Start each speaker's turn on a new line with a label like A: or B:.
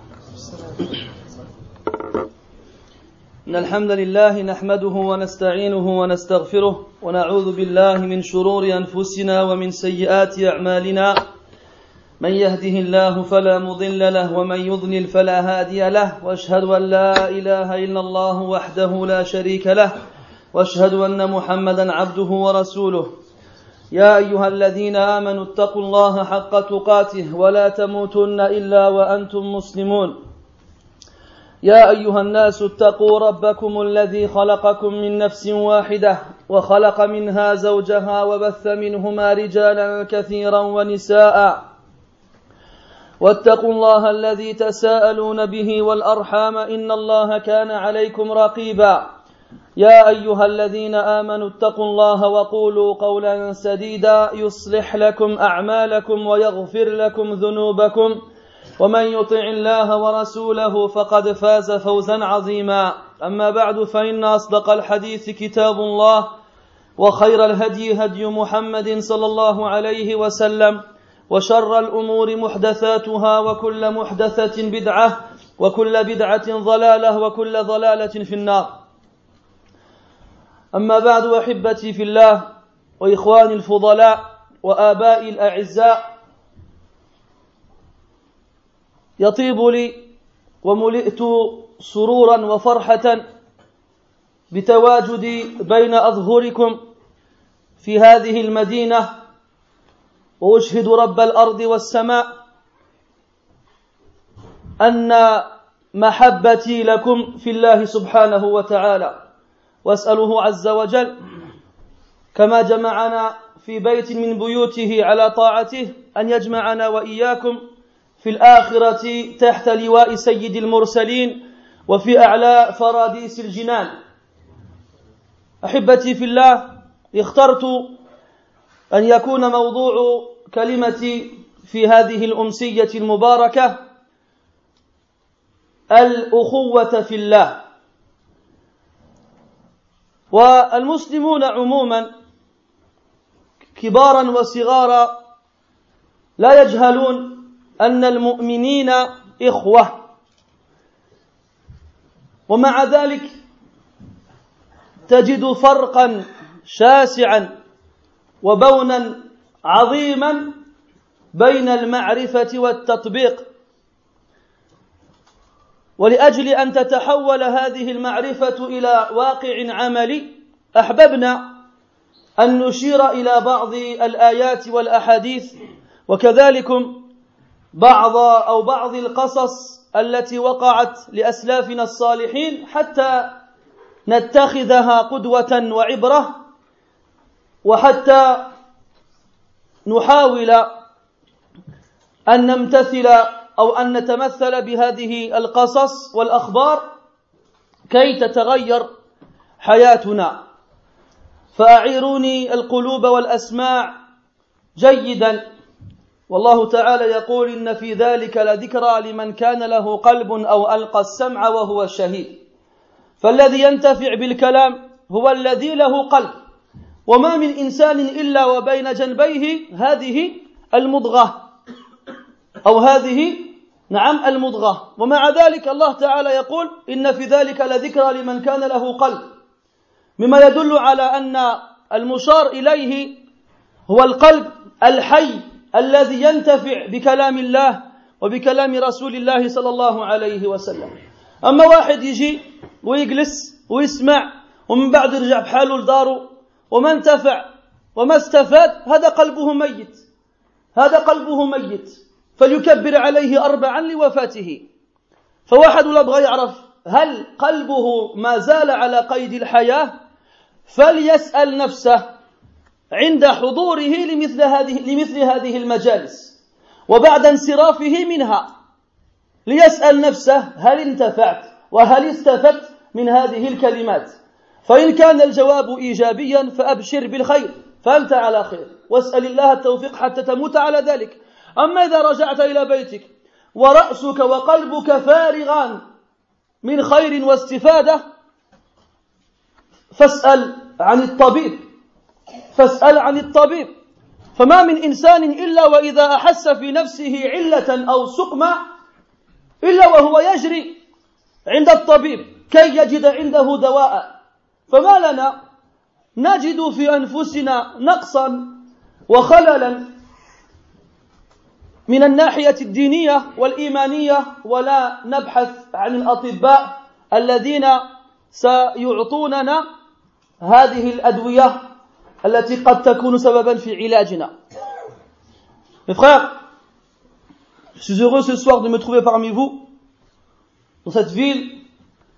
A: إن الحمد لله نحمده ونستعينه ونستغفره ونعوذ بالله من شرور أنفسنا ومن سيئات أعمالنا. من يهده الله فلا مضل له ومن يضلل فلا هادي له. وأشهد أن لا إله إلا الله وحده لا شريك له. وأشهد أن محمدا عبده ورسوله. يا أيها الذين آمنوا اتقوا الله حق تقاته ولا تموتن إلا وأنتم مسلمون. يا أيها الناس اتقوا ربكم الذي خلقكم من نفس واحدة وخلق منها زوجها وبث منهما رجالا كثيرا ونساء. واتقوا الله الذي تساءلون به والأرحام إن الله كان عليكم رقيبا. يا أيها الذين آمنوا اتقوا الله وقولوا قولا سديدا يصلح لكم أعمالكم ويغفر لكم ذنوبكم ومن يطع الله ورسوله فقد فاز فوزا عظيما أما بعد فإن أصدق الحديث كتاب الله وخير الهدي هدي محمد صلى الله عليه وسلم وشر الأمور محدثاتها وكل محدثة بدعة وكل بدعة ضلالة وكل ضلالة في النار أما بعد أحبتي في الله وإخواني الفضلاء وآبائي الأعزاء يطيب لي وملئت سرورا وفرحة بتواجدي بين أظهركم في هذه المدينة وأشهد رب الأرض والسماء أن محبتي لكم في الله سبحانه وتعالى. واسأله عز وجل كما جمعنا في بيت من بيوته على طاعته أن يجمعنا وإياكم في الآخرة تحت لواء سيد المرسلين وفي أعلى فراديس الجنان. أحبتي في الله اخترت أن يكون موضوع كلمتي في هذه الأمسية المباركة الأخوة في الله. والمسلمون عموما كبارا وصغارا لا يجهلون أن المؤمنين إخوة. ومع ذلك تجد فرقا شاسعا وبونا عظيما بين المعرفة والتطبيق. ولأجل أن تتحول هذه المعرفة إلى واقع عملي أحببنا أن نشير إلى بعض الآيات والأحاديث وكذلك بعض أو بعض القصص التي وقعت لأسلافنا الصالحين حتى نتخذها قدوة وعبرة وحتى نحاول أن نمتثل أو أن نتمثل بهذه القصص والأخبار كي تتغير حياتنا. فأعيروني القلوب والأسماع جيدا. والله تعالى يقول إن في ذلك لذكرى لمن كان له قلب أو ألقى السمع وهو شهيد. فالذي ينتفع بالكلام هو الذي له قلب. وما من إنسان إلا وبين جنبيه هذه المضغة أو هذه نعم المضغة. ومع ذلك الله تعالى يقول إن في ذلك لذكرى لمن كان له قلب. مما يدل على أن المشار إليه هو القلب الحي الذي ينتفع بكلام الله وبكلام رسول الله صلى الله عليه وسلم. أما واحد يجي ويجلس ويسمع ومن بعد يرجع بحاله لداره وما انتفع وما استفاد هذا قلبه ميت. هذا قلبه ميت. فليكبر عليه أربعا لوفاته. فواحد ولا بغى يعرف هل قلبه ما زال على قيد الحياة فليسأل نفسه عند حضوره لمثل هذه لمثل هذه المجالس وبعد انصرافه منها ليسأل نفسه هل انتفعت وهل استفدت من هذه الكلمات. فإن كان الجواب إيجابيا فأبشر بالخير فأنت على خير. واسأل الله التوفيق حتى تموت على ذلك. أما إذا رجعت إلى بيتك؟ ورأسك وقلبك فارغان من خير واستفادة؟ فاسأل عن الطبيب. فاسأل عن الطبيب. فما من إنسان إلا وإذا أحس في نفسه علة أو سقما إلا وهو يجري عند الطبيب. كي يجد عنده دواء. فما لنا؟ نجد في أنفسنا نقصا وخللا من الناحية الدينية والإيمانية ولا نبحث عن الأطباء الذين سيعطوننا هذه الأدوية التي قد تكون سببا في علاجنا Mes frères, je suis heureux ce soir de me trouver parmi vous, dans cette ville,